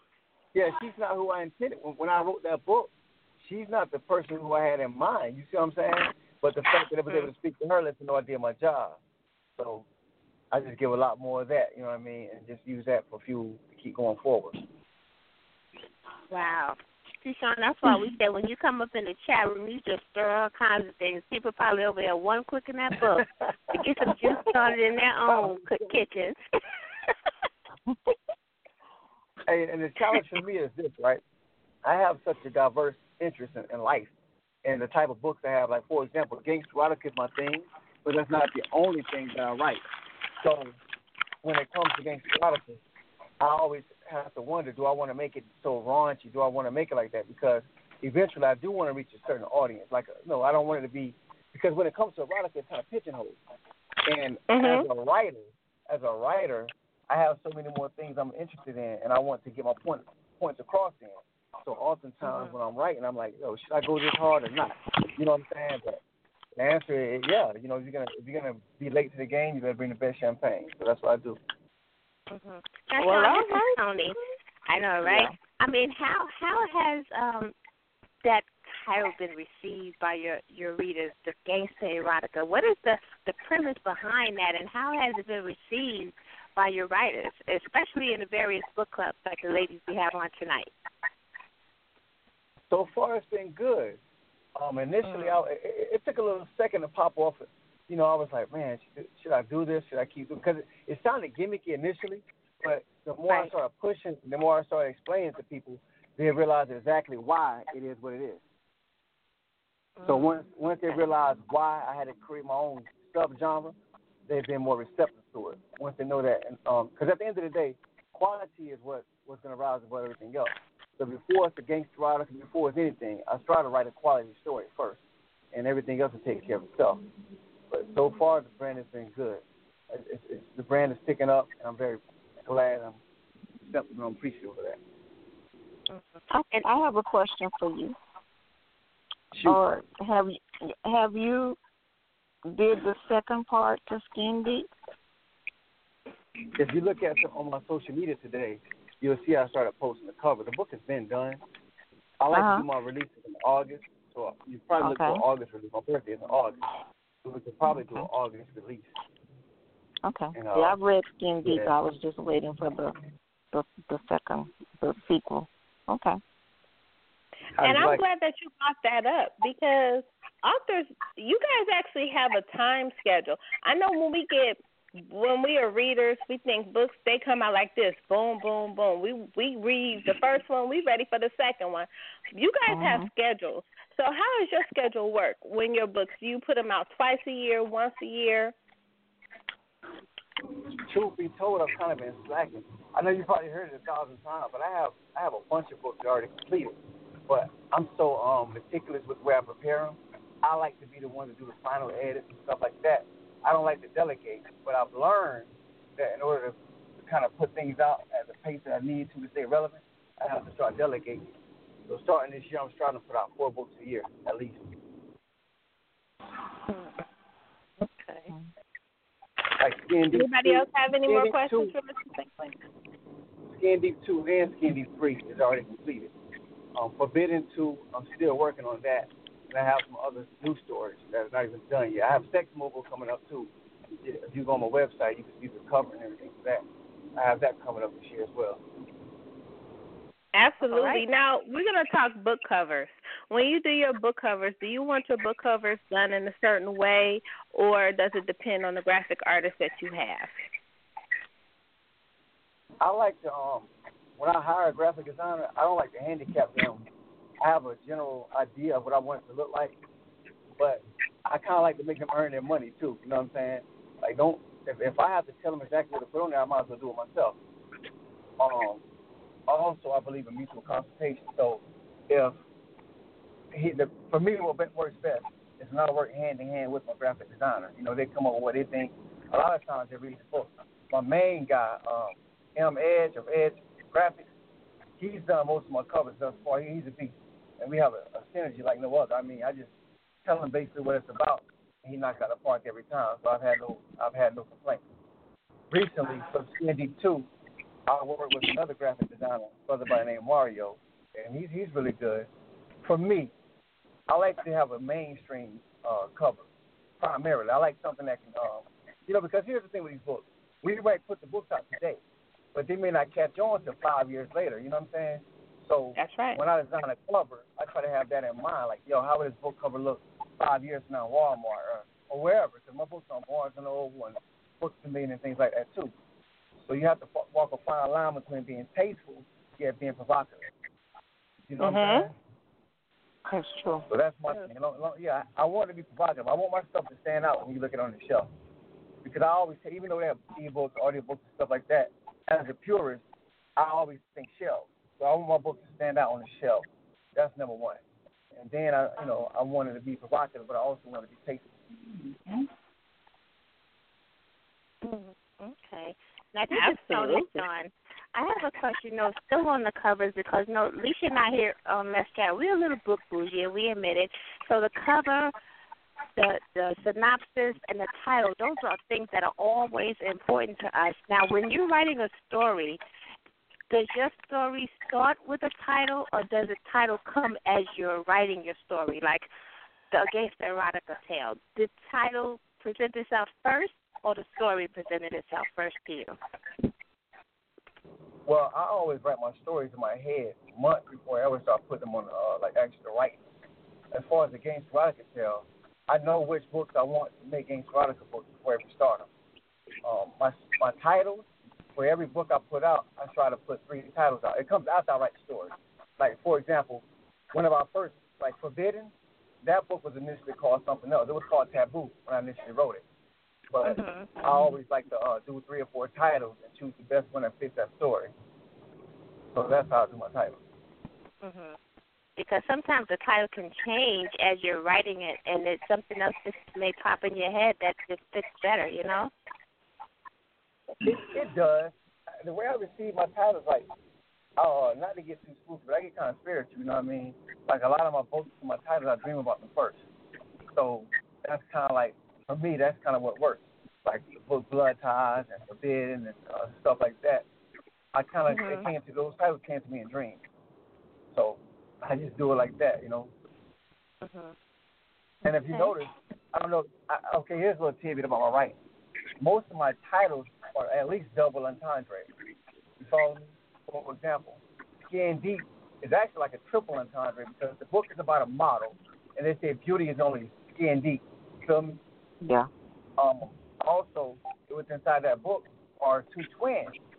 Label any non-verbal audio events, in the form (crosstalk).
Yeah, she's not who I intended. When, when I wrote that book, she's not the person who I had in mind. You see what I'm saying? But the fact that I was able to speak to her lets her know I did my job. So I just give a lot more of that, you know what I mean, and just use that for fuel to keep going forward. Wow. See, Shaun, that's why we said when you come up in the chat room, you just stir all kinds of things. People probably over there one quick in that book to get some juice (laughs) started in their own cook kitchens. (laughs) Hey, and the challenge for me is this, right? I have such a diverse interest in, in life and the type of books I have. Like, for example, gangster erotica is my thing, but that's not the only thing that I write. So when it comes to gangster erotica, I always have to wonder, do I want to make it so raunchy? Do I want to make it like that? Because eventually I do want to reach a certain audience. Like, no, I don't want it to be, because when it comes to erotica, it's kind of pigeonholed. And Mhm. as a writer, as a writer, I have so many more things I'm interested in, and I want to get my point, points across in. So oftentimes when I'm writing, I'm like, yo, should I go this hard or not? You know what I'm saying? But the answer is, yeah. You know, if you're gonna if you're gonna be late to the game, you better bring the best champagne. So that's what I do. Mm-hmm. Now, Well, Shaun, all this is Toni. I know, right? Yeah. I mean, how how has um that title been received by your your readers, the gangster erotica? What is the the premise behind that, and how has it been received by your writers, especially in the various book clubs like the ladies we have on tonight? So far, it's been good. Um, initially, I, it, it took a little second to pop off. You know, I was like, man, should, should I do this? Should I keep doing? Because it, it sounded gimmicky initially, but the more I started pushing, the more I started explaining to people, they realized exactly why it is what it is. So mm-hmm. once once they realized why I had to create my own subgenre, they've been more receptive to it. Once they know that, because um, at the end of the day, quality is what what's going to rise above everything else. So before it's a gangster writer, before it's anything, I try to write a quality story first, and everything else will take care of itself. But so far, the brand has been good. It's, it's, the brand is picking up, and I'm very glad. I'm, I'm appreciative of that. And I have a question for you. Shoot. Or have you have you did the second part to Skin Deep? If you look at some on my social media today, you'll see I started posting the cover. The book has been done. I like Uh-huh. to do my releases in August, so you probably look for August release. My birthday is in August, we could probably do an August release. Okay. And, uh, yeah, I've read Skin Deep. yeah. I was just waiting for the the the second the sequel. Okay. And I'm like glad that you brought that up because authors, you guys actually have a time schedule. I know when we get when we are readers, we think books they come out like this, boom, boom, boom. We we read the first one, we ready for the second one. You guys have schedules. So how does your schedule work when your books? Do you put them out twice a year, once a year? Truth be told, I've kind of been slacking. I know you probably heard it a thousand times, but I have I have a bunch of books already completed. But I'm so um meticulous with where I prepare them. I like to be the one to do the final edits and stuff like that. I don't like to delegate, but I've learned that in order to kind of put things out at the pace that I need to to stay relevant, I have to start delegating. So starting this year, I'm starting to put out four books a year at least. Okay. Like Skin Deep Anybody 2, else have any Skin more questions 2, for Mr. Pinkley? Skin Deep 2 and Skin Deep 3 is already completed. Um, Forbidden 2, I'm still working on that. And I have some other new stories that are not even done yet. I have Sex Mobile coming up too. If you go on my website, you can see the cover and everything for that. I have that coming up this year as well. Absolutely. All right. Now we're gonna talk book covers. When you do your book covers, do you want your book covers done in a certain way, or does it depend on the graphic artist that you have? I like to um when I hire a graphic designer, I don't like to handicap them. I have a general idea of what I want it to look like, but I kind of like to make them earn their money too. You know what I'm saying? Like, don't if if I have to tell them exactly what to put on there, I might as well do it myself. Um, also, I believe in mutual consultation. So, if he, the, for me, what works best it's not to work hand in hand with my graphic designer. You know, they come up with what they think. A lot of times they read the book. My main guy, um, M Edge of Edge Graphics, he's done most of my covers thus far. He's a beast, and we have a, a synergy like no other. I mean, I just tell him basically what it's about, he knocks out the park every time. So I've had no, I've had no complaints. Recently, for Skin Deep two, I worked with another graphic designer, brother by the name Mario, and he's he's really good. For me, I like to have a mainstream uh, cover primarily. I like something that can, um, you know, because here's the thing with these books: we might put the books out today, but they may not catch on until five years later. You know what I'm saying? So that's right. When I design a cover, I try to have that in mind. Like, yo, how would this book cover look five years from now, Walmart or, or wherever? Because my books on Barnes and Noble and Books a Million and things like that too. So you have to f- walk a fine line between being tasteful yet being provocative. You know mm-hmm. what I'm saying? That's true. So that's my thing. Yeah, I, I want to be provocative. I want my stuff to stand out when you look at it on the shelf. Because I always say, even though they have ebooks, audiobooks, and stuff like that, as a purist, I always think shelves. So I want my book to stand out on the shelf. That's number one. And then I, you know, I wanted to be provocative, but I also wanted to be tasteful. Mm-hmm. Okay. Now this Absolutely. is so on. I have a question, though, still on the covers because no, Lissha and I here um, on Let's Chat, we're a little book bougie, and we admit it. So the cover, the the synopsis, and the title, those are things that are always important to us. Now, when you're writing a story, does your story start with a title, or does the title come as you're writing your story? Like the Gangster the Erotica Tale, did the title present itself first, or the story presented itself first to you? Well, I always write my stories in my head months before I ever start putting them on, uh, like actually writing. As far as the Gangster Erotica Tale, I know which books I want to make Gangster Erotica books before I start them. Um, my my titles for every book I put out, I try to put three titles out. It comes after I write the story. Like for example, one of our first, like Forbidden, that book was initially called something else. It was called Taboo when I initially wrote it. But mm-hmm. I always like to uh, do three or four titles and choose the best one that fits that story. So that's how I do my titles. Mhm. Because sometimes the title can change as you're writing it, and it's something else just may pop in your head that just fits better. You know. It, it does. The way I receive my titles, like, uh, not to get too spooky, but I get kind of spiritual. You know what I mean? Like a lot of my books, my titles, I dream about them first. So that's kind of like for me, that's kind of what works. Like the book Blood Ties and Forbidden and uh, stuff like that. I kind of Mhm. it came to those titles came to me in dreams. So I just do it like that, you know. Mhm. And if you Okay. notice, I don't know. I, okay, here's a little tidbit about my writing. Most of my titles are at least double entendre. You follow? For example, Skin Deep is actually like a triple entendre because the book is about a model, and they say beauty is only skin deep. Feel me? Yeah. Um, also, was inside that book are two twins.